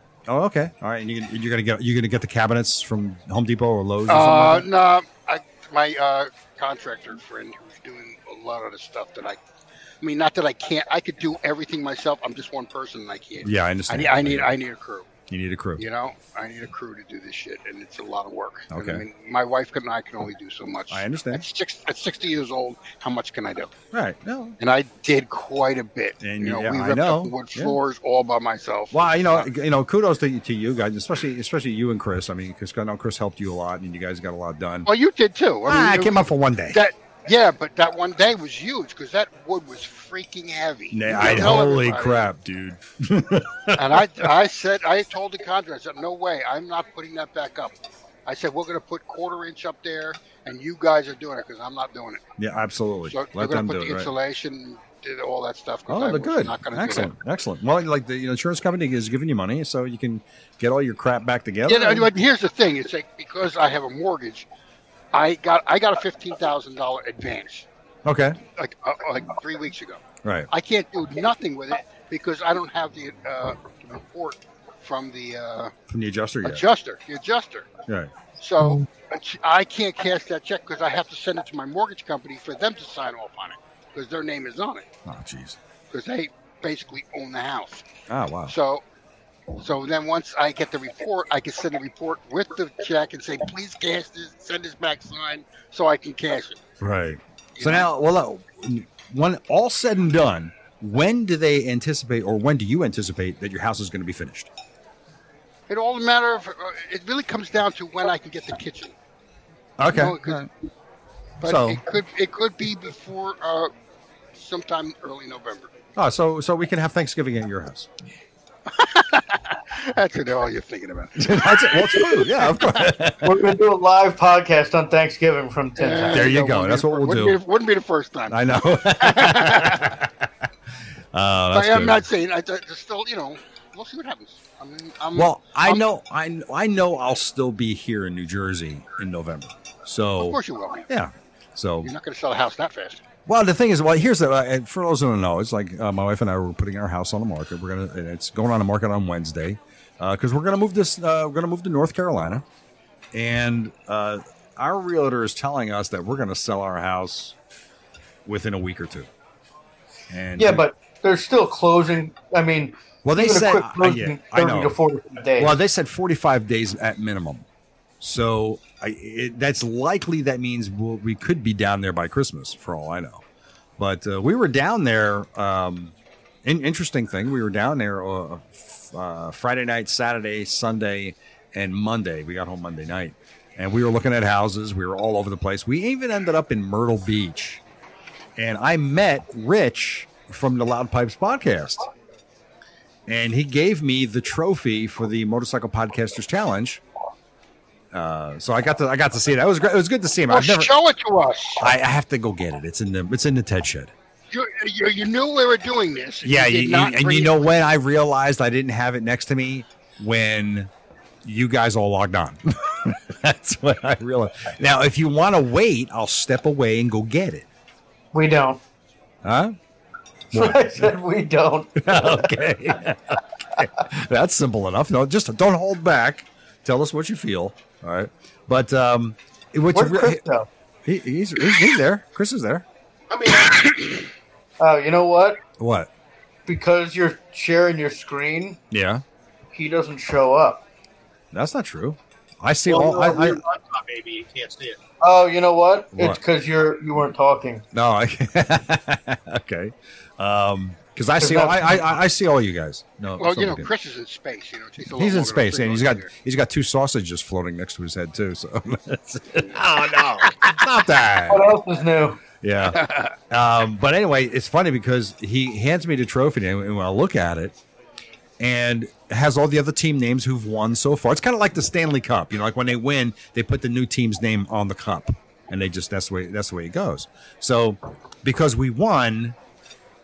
Oh, okay. All right. And you're, you're gonna get you're gonna get the cabinets from Home Depot or Lowe's. Or something Uh, like that? no, I, my uh, contractor friend who's doing a lot of the stuff that I, I mean, not that I can't. I could do everything myself. I'm just one person, and I can't. Yeah, I I understand. need, I need, I need a crew. You need a crew. You know, I need a crew to do this shit, and it's a lot of work. And Okay. I mean, my wife and I can only do so much. I understand. At, six, at sixty years old, how much can I do? Right. No. And I did quite a bit. And you know, yeah, we I ripped know. up the wood Yeah. floors all by myself. Well, you know, you know, kudos to, to you guys, especially especially you and Chris. I mean, because I know Chris helped you a lot, and you guys got a lot done. Well, you did too. I mean, ah, I you- came up for one day. that. Yeah, but that one day was huge because that wood was freaking heavy. Nah, You I- tell holy everybody. crap, dude! And I, I said, I told the contractor, I said, no way, I'm not putting that back up. I said, we're going to put quarter inch up there, and you guys are doing it because I'm not doing it. Yeah, absolutely. So they're Let them going to do put the it. Right. insulation, did all that stuff. 'cause I Oh, they're was good. not gonna do Excellent. Excellent. Well, like the insurance company is giving you money, so you can get all your crap back that. together. Yeah, no, but here's the thing: it's like because I have a mortgage, I got I got a fifteen thousand dollar advance okay. like uh, like three weeks ago. Right. I can't do nothing with it because I don't have the uh, report from the uh, From the adjuster. Yeah. adjuster. The adjuster. Right. So I can't cash that check because I have to send it to my mortgage company for them to sign off on it because their name is on it Oh, jeez. because they basically own the house. Ah, wow. So, so then once I get the report, I can send the report with the check and say, please cash this, send this back signed so I can cash it. Right. You So know? now, well, uh, when all said and done, when do they anticipate, or when do you anticipate that your house is going to be finished? it all a matter of uh, it really comes down to when I can get the kitchen. Okay. No, it could- All right. But So- it could it could be before uh, sometime early November. Oh, so so we can have Thanksgiving at your house. That's what all you're thinking about. That's it. Well, it's food. Yeah, of course. We're gonna do a live podcast on Thanksgiving from ten. Yeah, There you go. wouldn't That's be what the fir- we'll wouldn't do. Be, the- wouldn't be the first time. I know. oh, that's I, am good. not saying. I, I- still, you know, we'll see what happens. I mean, I'm, well, I I'm- know, I I know, I'll still be here in New Jersey in November. Of So course you will. man. yeah. So You're not going to sell a house that fast. Well, the thing is, well, here's the uh, for those who don't know, it's like uh, my wife and I were putting our house on the market. We're gonna, and it's going on the market on Wednesday because we're gonna move this. Uh, we're gonna move to North Carolina, and uh, our realtor is telling us that we're gonna sell our house within a week or two. And Yeah, but they're still closing. I mean, well, they even a said quick uh, closing yeah, I thirty to know. forty days. Well, they said 45 days at minimum. So I, it, that's likely that means we'll, we could be down there by Christmas, for all I know. But uh, we were down there. Um, in, interesting thing, we were down there uh, f- uh, Friday night, Saturday, Sunday, and Monday. We got home Monday night, and we were looking at houses. We were all over the place. We even ended up in Myrtle Beach, and I met Rich from the Loud Pipes podcast and he gave me the trophy for the motorcycle podcasters challenge. Uh, so I got to I got to see that. It was great. It was good to see him. Well, I've never, show it to us. I, I have to go get it. It's in the it's in the Ted shed. You, you, you knew we were doing this. Yeah, did you, you- not and bring you it- know when I realized I didn't have it next to me when you guys all logged on. That's what I realized. Now, if you want to wait, I'll step away and go get it. we don't. Huh? What? I said we don't. okay. Okay. That's simple enough. No, just don't hold back. Tell us what you feel. All right. But um, what's Where's re- Chris though? he, he's, he's he's there. Chris is there. I mean, Oh, you know what? What? because you're sharing your screen, Yeah, he doesn't show up. that's not true. I see Well, all. you're on I, I, your laptop, maybe you can't see it. Oh, you know what? What? It's because you're you weren't talking. no. I, okay. Um, because I see all. I, I I see all you guys. No. Well, so you we know, didn't. Chris is in space. You know, it takes a lot He's in longer to space, and figure he's out got here. he's got two sausages floating next to his head too. So Oh no! stop that. What else is new? Yeah. um, but anyway, it's funny because he hands me the trophy and when I look at it, and it has all the other team names who've won so far. It's kind of like the Stanley Cup, you know, like when they win, they put the new team's name on the cup, and they just that's the way that's the way it goes. So because we won,